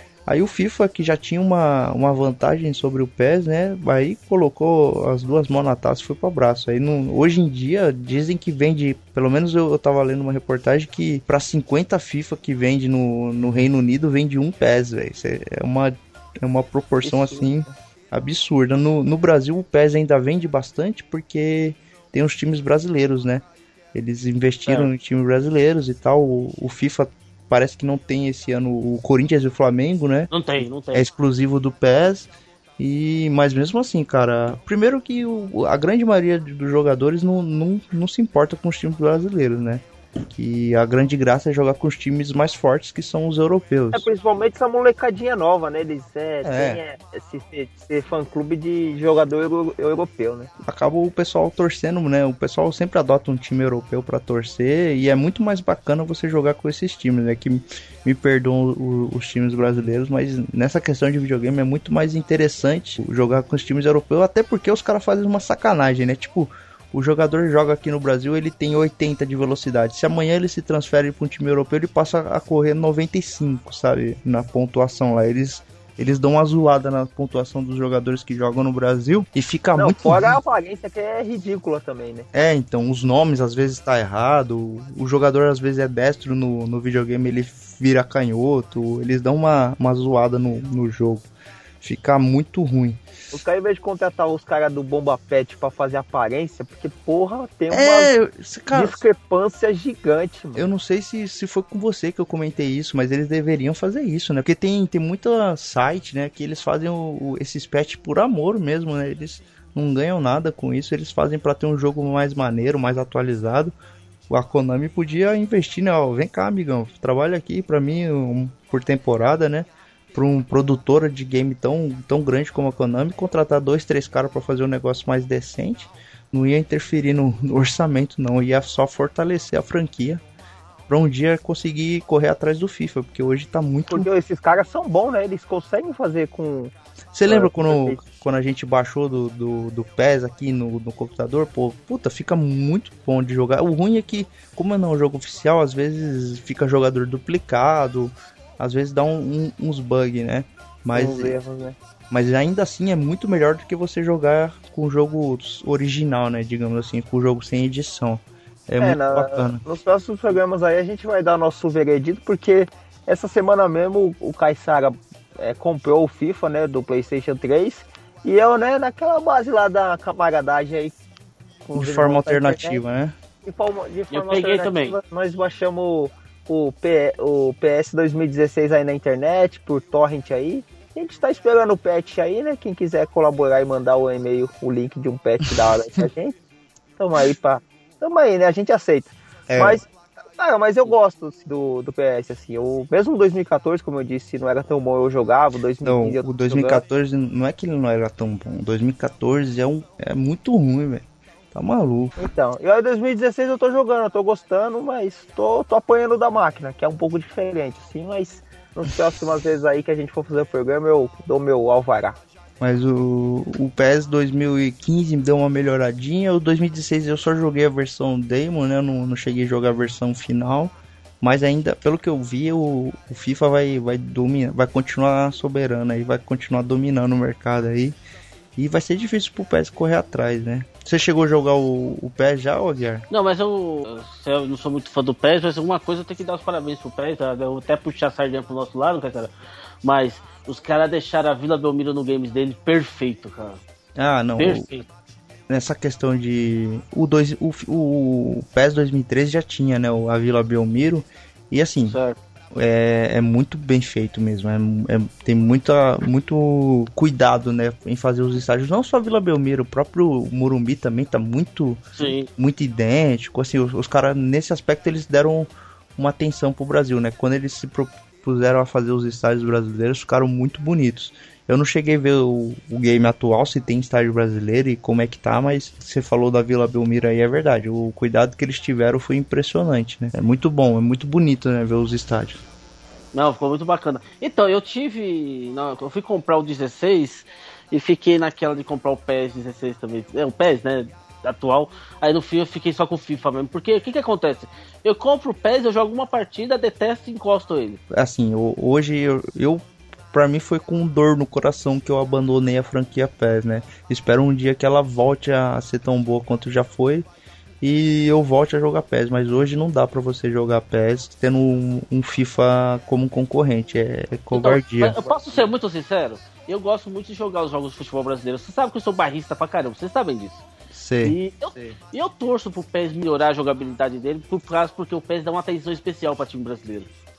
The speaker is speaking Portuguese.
Aí o FIFA, que já tinha uma, uma vantagem sobre o PES, né? Aí colocou as duas mãos na taça e foi pro abraço. Aí não, hoje em dia dizem que vende, pelo menos eu, eu tava lendo uma reportagem que para 50 FIFA que vende no, no Reino Unido vende um PES, velho. É uma, é uma proporção assim absurda. No, no Brasil o PES ainda vende bastante porque tem os times brasileiros, né? Eles investiram é. em times brasileiros e tal. O, o, FIFA parece que não tem esse ano o Corinthians e o Flamengo, né? Não tem, não tem. É exclusivo do PES. E, mas mesmo assim, cara, primeiro que o, a grande maioria dos jogadores não, não, não se importa com os times brasileiros, né? Que a grande graça é jogar com os times mais fortes que são os europeus. É, principalmente essa molecadinha nova, né? Eles é, é. Tem, é, esse, esse fã-clube de jogador euro, europeu, né? Acaba o pessoal torcendo, né? O pessoal sempre adota um time europeu para torcer e é muito mais bacana você jogar com esses times, né? Que me perdoam os times brasileiros, mas nessa questão de videogame é muito mais interessante jogar com os times europeus, até porque os caras fazem uma sacanagem, né? Tipo, o jogador joga aqui no Brasil, ele tem 80 de velocidade. Se amanhã ele se transfere para um time europeu, ele passa a correr 95, sabe? Na pontuação lá. Eles eles dão uma zoada na pontuação dos jogadores que jogam no Brasil e fica Não, muito. Fora a aparência que é ridícula também, né? É, então, os nomes às vezes tá errado, o jogador às vezes é destro no, no videogame, ele vira canhoto, eles dão uma, uma zoada no, no jogo. Fica muito ruim. Os caras, em vez de contratar os caras do Bomba Pet pra fazer aparência, porque, porra, tem uma é, cara, discrepância gigante, mano. Eu não sei se, se foi com você que eu comentei isso, mas eles deveriam fazer isso, né? Porque tem, tem muita site, né, que eles fazem o, o, esses pets por amor mesmo, né? Eles não ganham nada com isso, eles fazem para ter um jogo mais maneiro, mais atualizado. A Konami podia investir, né? Ó, vem cá, amigão, trabalha aqui pra mim um, por temporada, né? Para um produtora de game tão, tão grande como a Konami contratar dois, três caras para fazer um negócio mais decente, não ia interferir no, no, orçamento, não, ia só fortalecer a franquia para um dia conseguir correr atrás do FIFA, porque hoje tá muito. Porque esses caras são bons, né? Eles conseguem fazer com. Você lembra quando, quando a gente baixou do, do, do PES aqui no, no computador? Pô, puta, fica muito bom de jogar. O ruim é que, como não é um jogo oficial, às vezes fica jogador duplicado, às vezes dá um, um, uns bugs, né? Mas, erros, né? mas ainda assim é muito melhor do que você jogar com o jogo original, né? Digamos assim, com o jogo sem edição. É, é muito na, bacana. Nos próximos programas aí a gente vai dar nosso veredito, porque essa semana mesmo o Caissara é, comprou o FIFA, né? Do PlayStation 3. E eu, né, naquela base lá da camaradagem aí. De forma alternativa, né? De forma, de forma eu peguei também. Nós baixamos o, P, o PS 2016 aí na internet, por torrent aí. A gente tá esperando o patch aí, né? Quem quiser colaborar e mandar o e-mail, o link de um patch da hora pra gente. Tamo aí pra. Tamo aí, né? A gente aceita. É. Mas. Ah, mas eu gosto do, do PS, assim. Eu, mesmo 2014, como eu disse, não era tão bom, eu jogava. 2015, não, o 2014 jogando. não é que ele não era tão bom. 2014 é, um, é muito ruim, velho. Tá maluco. Então, e aí 2016 eu tô jogando, eu tô gostando, mas tô, tô apanhando da máquina, que é um pouco diferente, assim, mas nas próximas vezes aí que a gente for fazer o programa, eu dou meu alvará. Mas o, o PES 2015 deu uma melhoradinha. O 2016 eu só joguei a versão demo, né? Eu não, não cheguei a jogar a versão final. Mas ainda, pelo que eu vi, o, o FIFA vai, vai, dominar, vai continuar soberano aí, vai continuar dominando o mercado aí. E vai ser difícil pro PES correr atrás, né? Você chegou a jogar o, o PES já, Aguiar? Não, mas eu, eu não sou muito fã do PES, mas uma coisa eu tenho que dar os parabéns pro PES, tá? eu até puxar a sardinha pro nosso lado, cara. Mas os caras deixaram a Vila Belmiro no games dele perfeito, cara. Ah, não. Perfeito. nessa questão de. O, dois, o, o PES 2013 já tinha, né? A Vila Belmiro. E assim. Certo é, é muito bem feito mesmo. É, é, tem muita, muito cuidado né, em fazer os estádios. Não só Vila Belmiro, o próprio Murumbi também tá muito, Sim. muito idêntico. Assim, os, os caras, nesse aspecto, eles deram uma atenção pro Brasil, né? Quando eles se propuseram a fazer os estádios brasileiros, ficaram muito bonitos. Eu não cheguei a ver o, o, game atual, se tem estádio brasileiro e como é que tá, mas você falou da Vila Belmiro aí, é verdade. O cuidado que eles tiveram foi impressionante, né? É muito bom, é muito bonito, né, ver os estádios. Não, ficou muito bacana. Então, eu tive. Não, eu fui comprar o 16 e fiquei naquela de comprar o PES 16 também. É, o PES, né? Atual. Aí no fim eu fiquei só com o FIFA mesmo. Porque o que, que acontece? Eu compro o PES, eu jogo uma partida, detesto e encosto ele. Assim, hoje eu, eu para mim foi com dor no coração que eu abandonei a franquia PES, né? Espero um dia que ela volte a ser tão boa quanto já foi e eu volte a jogar PES, mas hoje não dá para você jogar PES tendo um, um, FIFA como concorrente, é, é covardia. Então, eu posso ser muito sincero? Eu gosto muito de jogar os jogos de futebol brasileiro. Você sabe que eu sou barrista pra caramba, vocês sabem disso. Sei. E eu, Sei. eu torço pro PES melhorar a jogabilidade dele, por causa porque o PES dá uma atenção especial para time brasileiro.